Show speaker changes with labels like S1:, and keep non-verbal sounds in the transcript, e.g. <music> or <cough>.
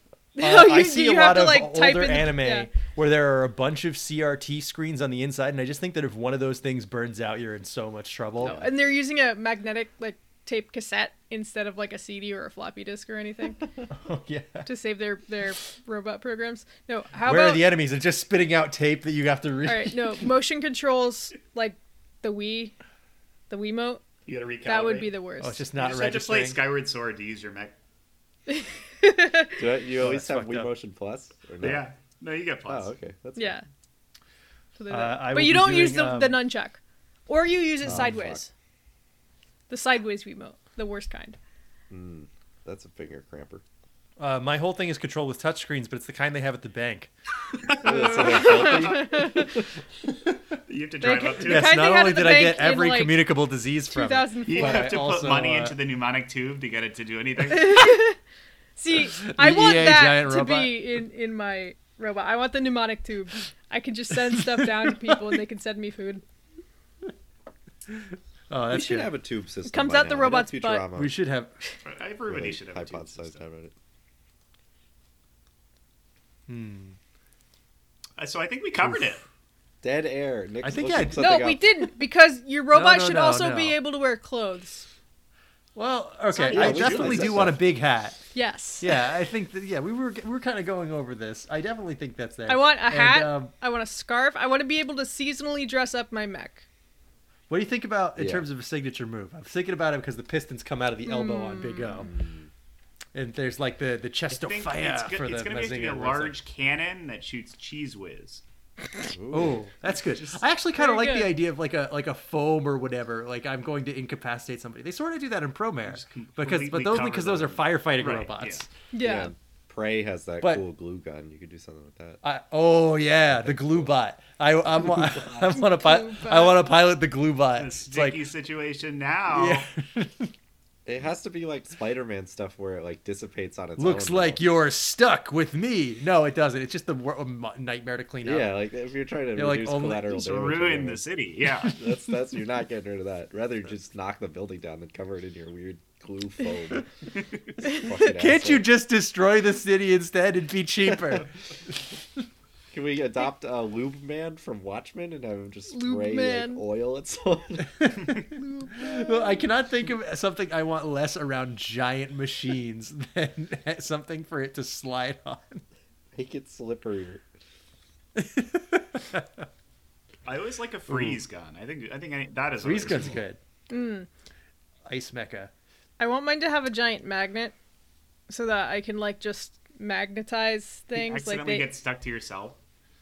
S1: Uh,
S2: You-
S1: I see
S2: you
S1: a
S2: have
S1: lot
S2: to,
S1: of
S2: like,
S1: older
S2: type in the-
S1: anime
S2: yeah.
S1: where there are a bunch of CRT screens on the inside, and I just think that if one of those things burns out, you're in so much trouble.
S2: And they're using a magnetic like tape cassette instead of like a CD or a floppy disk
S1: <laughs>
S2: or anything
S1: <laughs> Oh, yeah.
S2: to save their their robot programs. No, how
S1: Where
S2: about
S1: are the enemies? They're just spitting out tape that you have to read.
S2: All right, no motion controls like the Wii, the Wiimote.
S3: You gotta recalibrate.
S2: That would be
S3: You
S2: the
S1: <laughs>
S2: worst.
S1: Oh, it's just
S3: just
S1: not
S3: have to play
S1: registering.
S3: Skyward Sword to use your mech.
S4: Do I- you
S1: <laughs>
S4: at
S1: Oh,
S4: least
S1: that's
S4: have
S1: fucked
S4: Wii
S1: up.
S4: Motion Plus? Or no?
S3: Yeah. No, you get plus.
S4: Oh, okay. That's
S2: yeah. So they're
S1: Uh,
S2: that.
S1: I
S2: but
S1: will
S2: you
S1: be
S2: don't use
S1: doing,
S2: the, the
S1: um,
S2: nunchuck, or you use it
S4: Oh,
S2: sideways. The sideways Wiimote, the worst kind.
S4: That's a finger
S2: <laughs>
S4: cramper.
S1: Uh, my whole thing is controlled with touchscreens, but it's the kind they have at the bank.
S4: So they're filthy?
S3: You have
S2: They
S3: to drive
S2: ca-
S3: up to
S2: The they
S1: Yes,
S2: kind
S1: not
S2: they had
S1: only
S2: at the
S1: did I
S2: bank
S1: get
S2: in,
S1: every
S2: like,
S1: communicable disease from it.
S2: 2004.
S3: You
S1: But I
S3: have to
S1: also,
S3: put money
S1: uh,
S3: into the mnemonic tube to get it to
S2: <laughs>
S3: do anything.
S2: See,
S1: <laughs>
S2: I
S1: The
S2: want
S1: EA
S2: that
S1: giant
S2: to
S1: robot.
S2: be in in my robot. I want the mnemonic tube. I can just send
S1: <laughs>
S2: stuff down to people and they can send me food.
S1: Oh,
S4: we
S1: that's
S4: should
S1: good.
S4: have a tube system.
S2: comes
S4: by
S2: out the
S4: now. I know
S2: robot's butt.
S4: Futurama
S1: we should have.
S3: Everybody
S4: really
S3: should have a tube
S4: hypothesized
S3: system.
S4: about it.
S3: Uh, So I think we covered it.
S4: Dead air. Nick's
S1: I think
S4: looking
S1: I-
S4: something
S2: no, we
S4: up.
S2: didn't because your robot
S1: no,
S2: should
S1: no,
S2: also
S1: no.
S2: be able to wear clothes.
S1: Well, okay,
S4: Yeah,
S1: I
S4: we should
S1: definitely
S4: have
S1: do
S4: that
S1: want a
S4: stuff.
S1: big hat.
S2: Yes.
S1: Yeah, I think that. Yeah, we were we were kind of going over this. I definitely think that's there.
S2: I want a
S1: And,
S2: hat.
S1: um,
S2: I want a scarf. I want to be able to seasonally dress up my mech.
S1: What do you think about in
S4: Yeah.
S1: terms of a signature move? I'm thinking about it because the Pistons come out of the elbow on Big O, and there's like the the chest of
S3: think
S1: fire
S3: it's, go-
S1: for
S3: it's
S1: the
S3: gonna be,
S1: Mazinga
S3: be a
S1: where it's
S3: large cannon that shoots cheese whiz.
S1: Like, oh, that's good.
S3: Just-
S1: I actually kind of
S2: Very
S1: like
S2: good.
S1: the idea of like a like a foam or whatever. Like I'm going to incapacitate somebody. They sort of do that in Promare
S3: Just
S1: because
S3: completely
S1: but those
S3: cover
S1: because those are
S3: them.
S1: firefighting
S3: Right,
S1: robots.
S3: yeah.
S2: Yeah.
S4: Prey has that
S1: But-
S4: cool glue gun. You could do something with that.
S1: I, oh yeah, the glue bot. I I'm, <laughs> I want to pi-
S2: Glue
S1: I want to pilot the glue bot.
S3: The
S1: It's
S3: sticky
S1: like
S3: situation <laughs> now.
S1: yeah, <laughs>
S4: It has to be like Spider-Man stuff where it like dissipates on its own.
S1: looks like you're stuck with me. No, it doesn't. It's just the wor- a nightmare to clean up.
S4: Yeah, like if you're trying to
S1: They're, like,
S4: reduce
S1: only-
S4: collateral
S3: Just
S4: damage. or
S3: ruin
S4: whatever,
S3: the city.
S1: <laughs>
S3: Yeah.
S4: That's that's you're not getting rid of that. Rather just knock the building down than cover it in your weird glue foam.
S2: <laughs>
S4: Fucking
S1: Can't you
S4: asshole.
S1: just destroy the city instead? It'd be cheaper.
S4: Can we adopt a lube man from Watchmen and have him just
S2: Lube
S4: spray
S2: man.
S4: like oil at someone?
S1: Well, I cannot think of something I want less around giant machines <laughs> than something for it to slide <laughs> on.
S4: <laughs> Make it slipperier.
S3: I always like a freeze gun. I think I think I, that is
S1: Freeze gun's
S3: always cool.
S1: good. Mm. Ice mecha.
S2: I want mine to have a giant magnet so that I can like just magnetize
S3: You
S2: things like they
S3: accidentally get stuck to yourself.